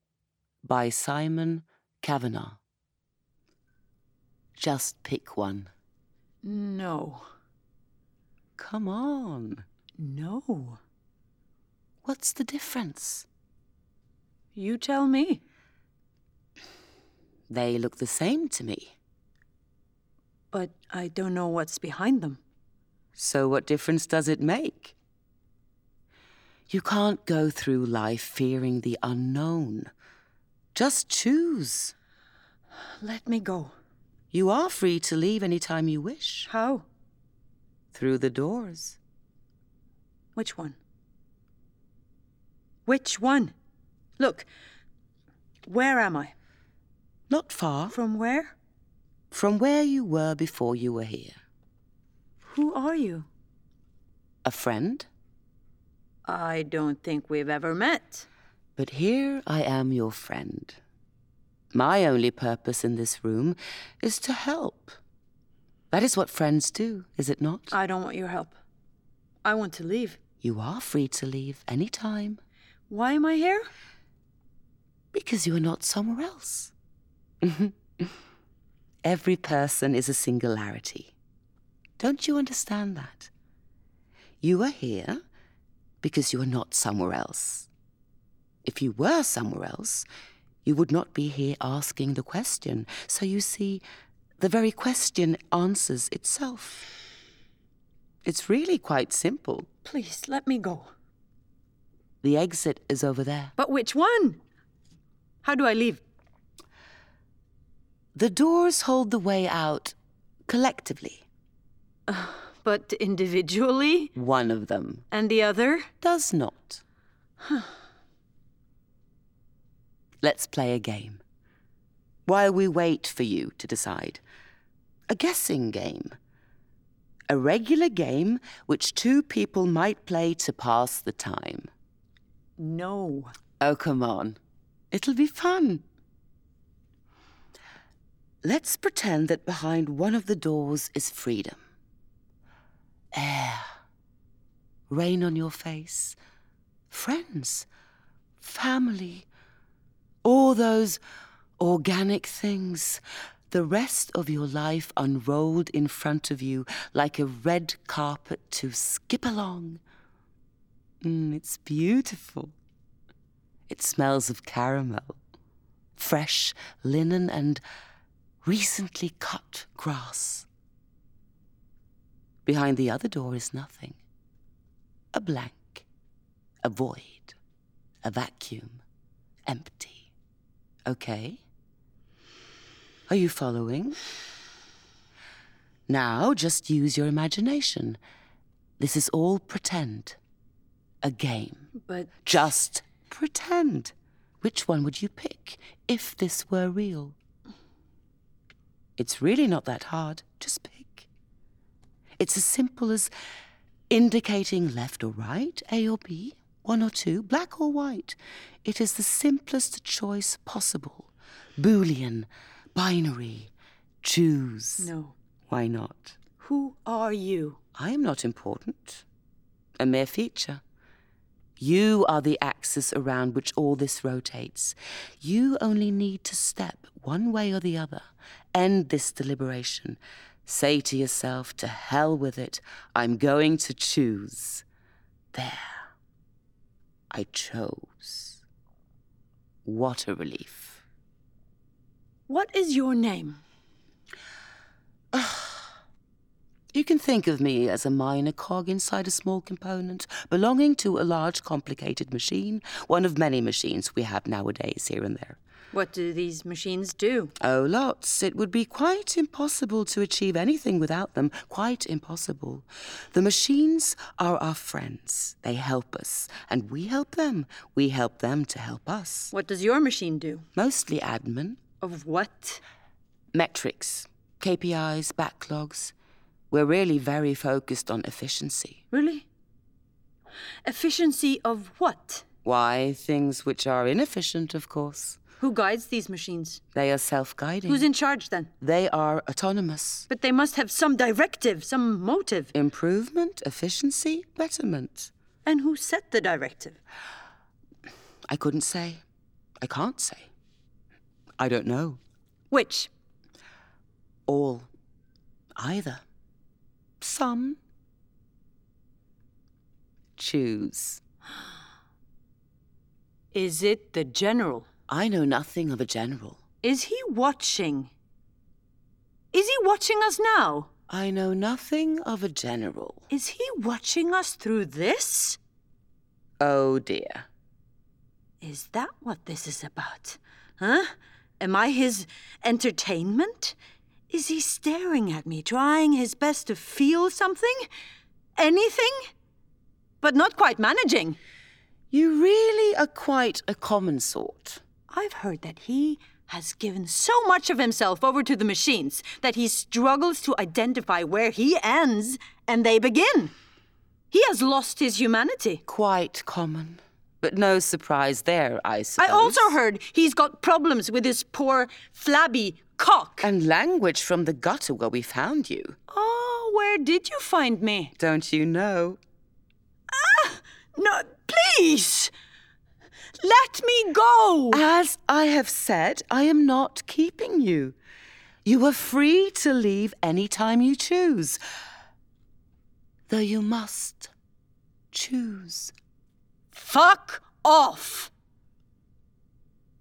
by Simon Kavanagh. Just pick one. No. Come on. No. What's the difference? You tell me. They look the same to me. But I don't know what's behind them. So, what difference does it make? You can't go through life fearing the unknown. Just choose. Let me go. You are free to leave any time you wish. How? Through the doors. Which one? Which one? Look, where am I? Not far From where? from where you were before you were here. Who are you? A friend? I don't think we've ever met. But here I am your friend. My only purpose in this room is to help. That is what friends do, is it not? I don't want your help. I want to leave. You are free to leave any time Why am I here? because you are not somewhere else. Every person is a singularity. Don't you understand that? You are here because you are not somewhere else. If you were somewhere else, you would not be here asking the question. So you see, the very question answers itself. It's really quite simple. Please, let me go. The exit is over there. But which one? How do I leave? The doors hold the way out collectively. But individually? One of them And the other? does not. Let's play a game. While we wait for you to decide, a guessing game. A regular game which two people might play to pass the time. No. Oh, come on. It'll be fun. Let's pretend that behind one of the doors is freedom. Air. Rain on your face. Friends. Family. All those organic things. The rest of your life unrolled in front of you like a red carpet to skip along. Mm, it's beautiful. It smells of caramel, fresh linen, and recently cut grass. Behind the other door is nothing a blank, a void, a vacuum, empty. Okay? Are you following? Now just use your imagination. This is all pretend, a game. But Just pretend. Which one would you pick if this were real? It's really not that hard. Just pick. It's as simple as indicating left or right, A or B, one or two, black or white. It is the simplest choice possible. Boolean, binary, choose. no. Why not? Who are you? I am not important, a mere feature. You are the axis around which all this rotates. You only need to step one way or the other. End this deliberation. Say to yourself, to hell with it, I'm going to choose. There. I chose. What a relief. What is your name? You can think of me as a minor cog inside a small component belonging to a large complicated machine, one of many machines we have nowadays here and there. What do these machines do? Oh, lots. It would be quite impossible to achieve anything without them. Quite impossible. The machines are our friends. They help us, and we help them. We help them to help us. What does your machine do? Mostly admin, Of what? metrics, KPIs, backlogs. We're really very focused on efficiency. Really? Efficiency of what? Why, things which are inefficient, of course. Who guides these machines? They are self guiding. Who's in charge then? They are autonomous. But they must have some directive, some motive. Improvement, efficiency, betterment. And who set the directive? I couldn't say. I can't say. I don't know. Which? All. Either. Some. Choose. Is it the general? I know nothing of a general. Is he watching? Is he watching us now? I know nothing of a general. Is he watching us through this? Oh dear. Is that what this is about? Huh? Am I his entertainment? Is he staring at me, trying his best to feel something? Anything? But not quite managing. You really are quite a common sort. I've heard that he has given so much of himself over to the machines that he struggles to identify where he ends and they begin. He has lost his humanity. Quite common. But no surprise there, I I suppose. also heard he's got problems with his poor flabby cock. And language from the gutter where we found you. Oh, where did you find me? Don't you know? No, please! Let me go! As I have said, I am not keeping you. You are free to leave any time you choose. Though you must choose. Fuck off!